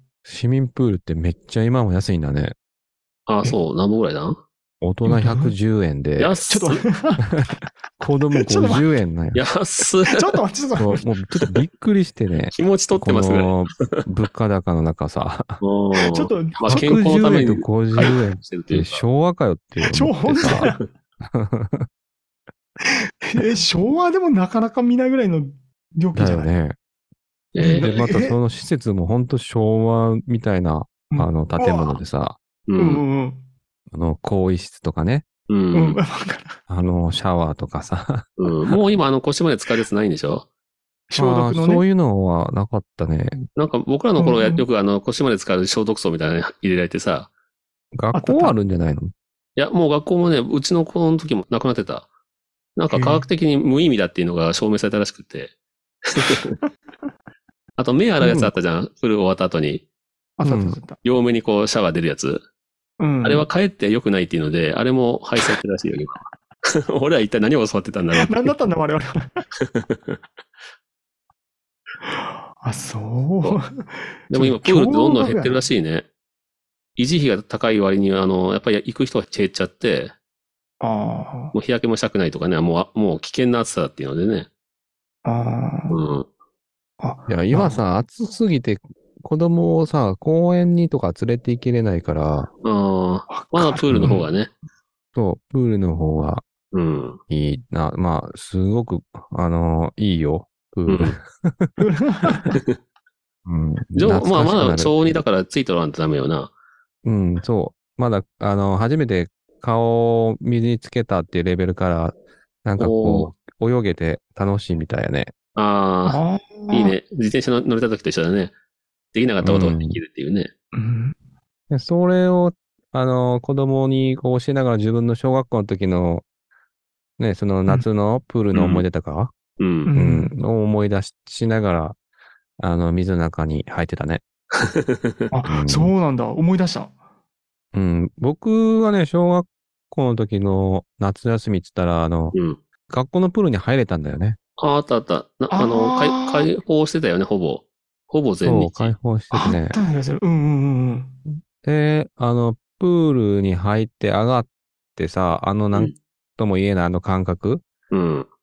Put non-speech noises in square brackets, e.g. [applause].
市民プールってめっちゃ今も安いんだね。あ、そう、何本ぐらいだ大人110円で、安ちっょっと、子供ちょっと待50 [laughs] 円なんや。安っ。ちょっと待って、ちょっとそう待もっうてちょっとびっくりしてね気持ち取ってこますね。の物価高の中さ、うんちょっと、 [laughs] まあ、健康のために110円と50円っしてるといてうか。昭和かよって超思っだてさよ。え、昭和でもなかなか見ないぐらいの料金だじゃよない、ね。ええで、またその施設もほんと昭和みたいな、あうんの、建物でさ、ううんん。うんあの、更衣室とかね、ううん。うん、んわかるあの、シャワーとかさ、うん。もう今、あの、腰まで使えるやつないんでしょ消毒まのね。あそういうのはなかったね。なんか僕らの頃や、うんよくあの、腰まで使う消毒槽みたいなの入れられてさ。学校あるんじゃないのいや、もう学校もね、うちの子の時もなくなってた。なんか科学的に無意味だっていうのが証明されたらしく [laughs] て。あと、目洗うやつあったじゃん。フル終わった後に。あったあったあった。両目にこう、シャワー出るやつ。うん。あれは、帰って良くないっていうので、あれも廃止されてるらしいよ、 [laughs] 今。俺は一体何を教わってたんだろうって何だったんだ、我々は。あ、そう。でも今、プールってどんどん減ってるらしいね。維持費が高い割に、あの、やっぱり行く人が減っちゃって、あもう日焼けもしたくないとかね、もう、もう危険な暑さだっていうのでね。あ。あうん。あ。いや、今さ、暑すぎて、子供をさ、公園にとか連れて行けれないから、ああ、まだプールの方がね。そう、プールの方がうん。いいな。まあ、すごく、あのいいよ、プール。うん。じゃあ、まあまだ小2にだからついとらんとダメよな。うん、そう。まだ、あの、初めて顔を身につけたっていうレベルから、なんかこう、泳げて楽しいみたいやね。あああ、いい。ね。自転車乗れた時と一緒だね。できなかったことができるっていうね。うん。でそれを、あの、子供にこう教えながら自分の小学校の時の、ね、その夏のプールの思い出とか、ううんん。うん、を思い出ししながら、あの、水の中に入ってたね。あ、そうなんだ。思い出した。うん、僕はね、小学校の時の夏休みって言ったら、あの、うん。学校のプールに入れたんだよね。ああ、あったあった。なあのあー解、解放してたよね、ほぼ。ほぼ全そう、日。開放してあてっね。たような気がする。うんうんうんで、あの、プールに入って上がってさ、あの、なんとも言えないあの感覚、うんうん。